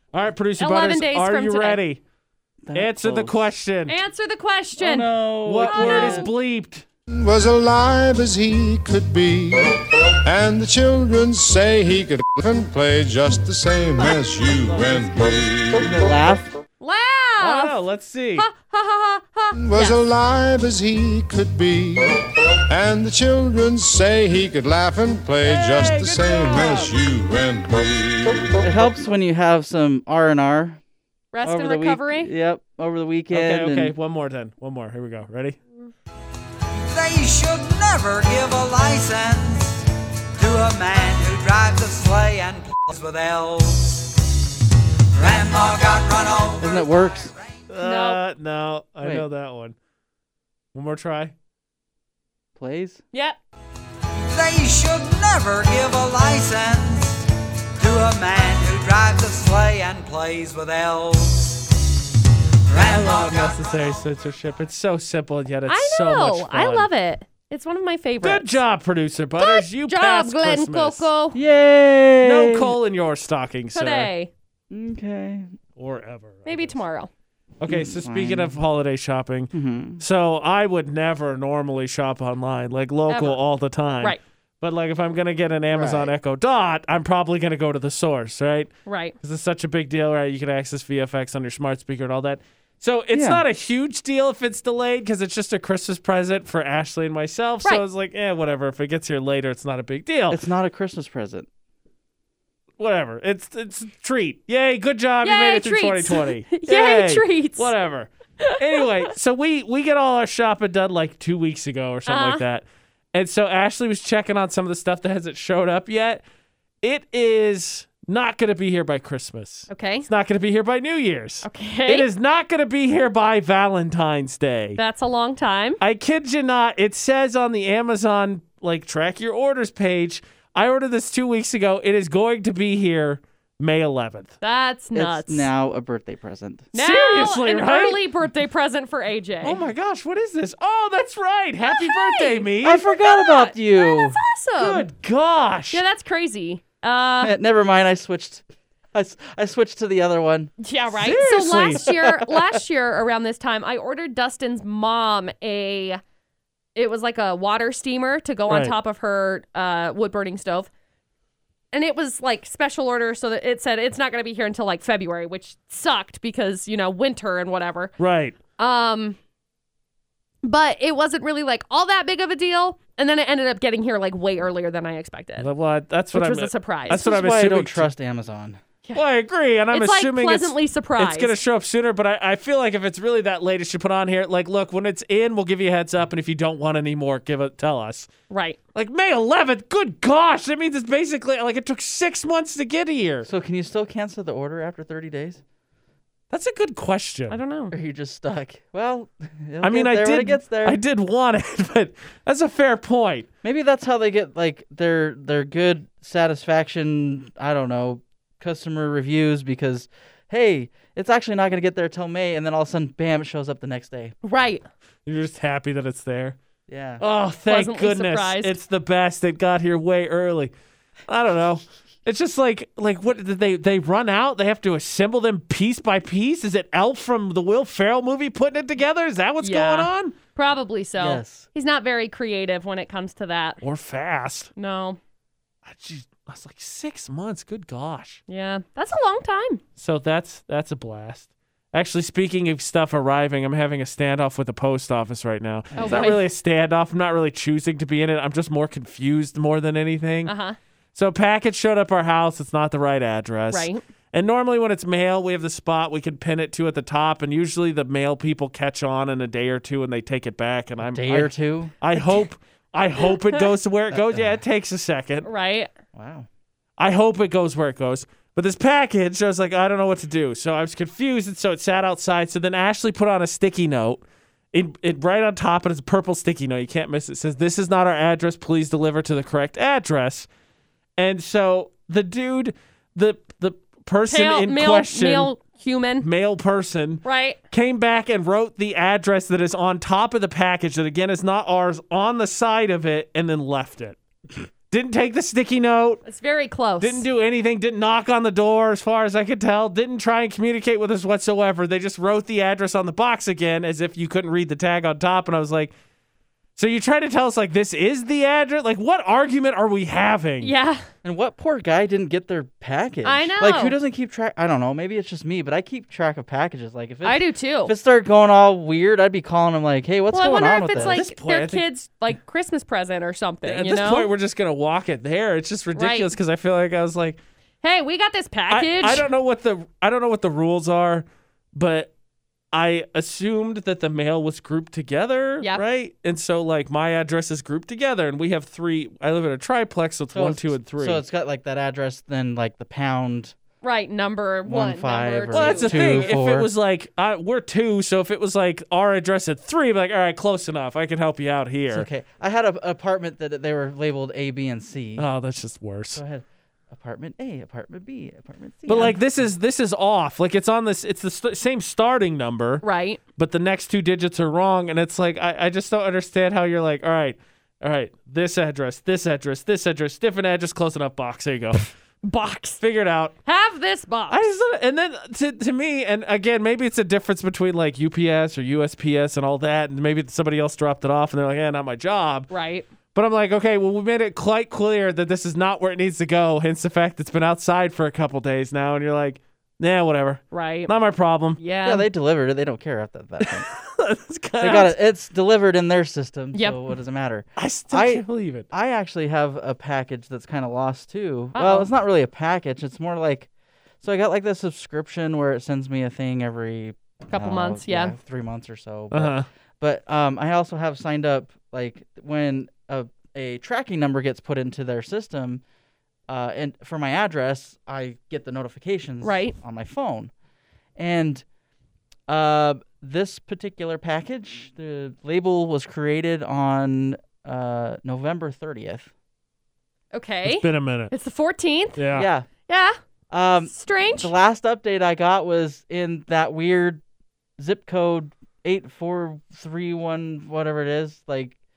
All right, producer 11 Butters, days are from you today. ready? That Answer the close. question. Answer the question. No. What Oh, word no. is bleeped? was alive as he could be. And the children say he could and play just the same as you and me. Laugh. Laugh. Oh, let's see. Ha ha ha ha. Was alive as he could be. And the children say he could laugh and play just the same as you and me. It helps when you have some R and R Rest over and the recovery. Week. Yep, over the Okay, weekend. okay. and- One more then. One more. Here we go. Ready? They should never give a license to a man who drives a sleigh and plays with elves. Grandma got run over. Isn't it works? Uh, no, I Wait. know that one. One more try. Plays. Yep. They should never give a license to a man who drives a sleigh and plays with elves. Grandma got Unnecessary censorship. It's so simple and yet it's I so know. much fun. I love it. It's one of my favorites. Good job, producer Butters. Good you job, passed Glenn Christmas. Coco. Yay! No coal in your stocking, sir. Today, Okay. Or ever. I maybe guess. tomorrow. Okay, so speaking of holiday shopping, hmm so I would never normally shop online, like local Ever. all the time. Right. But like if I'm gonna get an Amazon Echo Dot, I'm probably gonna go to the source, right? Right. because it's such a big deal, right? You can access VFX on your smart speaker and all that. So it's Yeah. not a huge deal if it's delayed because it's just a Christmas present for Ashley and myself. Right. So it's like, eh, whatever. If it gets here later, it's not a big deal. It's not a Christmas present. whatever. It's it's a treat. Yay, good job. you Yay, made it through treats. 2020. Yay, treats. Whatever. anyway, so we we get all our shopping done like two weeks ago or something Uh-huh. like that. And so Ashley was checking on some of the stuff that hasn't showed up yet. It is not going to be here by Christmas. Okay. It's not going to be here by New Year's. Okay. It is not going to be here by Valentine's Day. That's a long time. I kid you not. It says on the Amazon like track your orders page. I ordered this two weeks ago. It is going to be here May 11th. That's nuts. It's now a birthday present. Now, Seriously, an right? early birthday present for AJ. Oh my gosh, what is this? Oh, that's right. Happy birthday, me. I forgot about you. awesome. Good gosh. Yeah, that's crazy. Uh, Eh, Never mind. I switched. I, s- I switched to the other one. Yeah, right. So Seriously. last year, last year around this time, I ordered Dustin's mom a it was like a water steamer to go Right. on top of her uh, wood burning stove. And it was like special order so that it said it's not going to be here until like February, which sucked because, you know, winter and whatever. Right. Um but it wasn't really like all that big of a deal, and then it ended up getting here like way earlier than I expected. Well, I- that's what Which I'm was a surprise. That's This what is I'm why assuming. I don't trust Amazon. Well, I agree, and I'm it's like assuming it's- pleasantly surprised. It's gonna show up sooner, but I, I feel like if it's really that late, it should put on here. Like, look, when it's in, we'll give you a heads up, and if you don't want any more, give it tell us. right. Like May 11th, good gosh, that means it's basically like it took six months to get here. So can you still cancel the order after 30 days? That's a good question. I don't know. Or are you just stuck? Well, it'll I mean, get I there did. When it gets there. I did want it, but that's a fair point. Maybe that's how they get like their their good satisfaction. I don't know customer reviews because, hey, it's actually not gonna get there till May, and then all of a sudden, bam, it shows up the next day. Right. You're just happy that it's there. Yeah. Oh, thank Pleasantly goodness. surprised. It's the best. It got here way early. I don't know. It's just like like what did they they run out? They have to assemble them piece by piece. Is it Elf from the Will Ferrell movie putting it together? Is that what's Yeah. going on? Probably so. Yes. He's not very creative when it comes to that. Or fast? No. I just, that's like six months. Good gosh. Yeah. That's a long time. So that's that's a blast. Actually, speaking of stuff arriving, I'm having a standoff with the post office right now. Oh, it's not boy. really a standoff. I'm not really choosing to be in it. I'm just more confused more than anything. Uh huh. So a package showed up our house. It's not the right address. Right. And normally when it's mail, we have the spot we can pin it to at the top, and usually the mail people catch on in a day or two and they take it back. And I'm day I, or two. I hope I hope it goes to where it goes. Yeah, it takes a second. Right. Wow. I hope it goes where it goes. But this package, I was like, I don't know what to do. So I was confused, and so it sat outside. So then Ashley put on a sticky note. It, it right on top, and it's a purple sticky note. You can't miss it. It says, This is not our address. Please deliver to the correct address. And so the dude, the the person Male, in male, question, male human, male person, right? came back and wrote the address that is on top of the package that again is not ours on the side of it, and then left it. Didn't take the sticky note. It's very close. Didn't do anything. Didn't knock on the door, as far as I could tell. Didn't try and communicate with us whatsoever. They just wrote the address on the box again, as if you couldn't read the tag on top. And I was like, "So you try to tell us like this is the address? Like what argument are we having?" yeah. And what poor guy didn't get their package? I Like know. who doesn't keep track? I don't know. Maybe it's just me, but I keep track of packages. Like if it, I do too. If it started going all weird, I'd be calling him like, "Hey, what's well, I going wonder on if with it's this?" like this point, I their think- kids' like Christmas present or something. At you this know? point, we're just gonna walk it there. It's just ridiculous because I feel like I was like, hey, we got this I, package. I don't know what the I don't know what the rules are, but I assumed that the mail was grouped together, Yep. right? And so like my address is grouped together, and we have three. I live in a triplex, so it's So one, it's- two, and three. So it's got like that address, then like the pound. right number one, five number or- two. well, that's the two, thing. If four. it was like I, we're two, so if it was like our address at three, I'd be like, all right, close enough. I can help you out here. It's okay. I had an apartment that they were labeled A, B, and C. Oh, that's just worse. So I had apartment A, apartment B, apartment C. But I'm- like this is this is off. Like it's on this. It's the st- same starting number. right. but the next two digits are wrong. And it's like, I, I just don't understand how you're like, all right, all right, this address, this address, this address, different address, close enough box. There you go. Box. Figure it out. Have this box. I just don't- and then to, to me, and again, maybe it's a difference between like UPS or USPS and all that, and maybe somebody else dropped it off and they're like, yeah, not my job. right. But I'm like, okay, well, we made it quite clear that this is not where it needs to go, hence the fact it's been outside for a couple days now, and you're like, nah, whatever. Right. Not my problem. yeah. yeah, they delivered it. They don't care after that. Point. It's kinda- they got it. It's delivered in their system. Yep. So what does it matter? I still I- can't believe it. I actually have a package that's kind of lost too. Uh-oh. Well, it's not really a package. It's more like, so I got like this subscription where it sends me a thing every I Couple Oh, don't know, months, yeah. three months or so. But, Uh huh. but um, I also have signed up like when a a tracking number gets put into their system, uh, and for my address, I get the notifications Right. on my phone, and uh, this particular package, the label was created on uh, November thirtieth. okay. It's been a minute. It's the 14th. Yeah. Yeah. Yeah. Um, Strange. the last update I got was in that weird zip code eight four three one whatever it is, like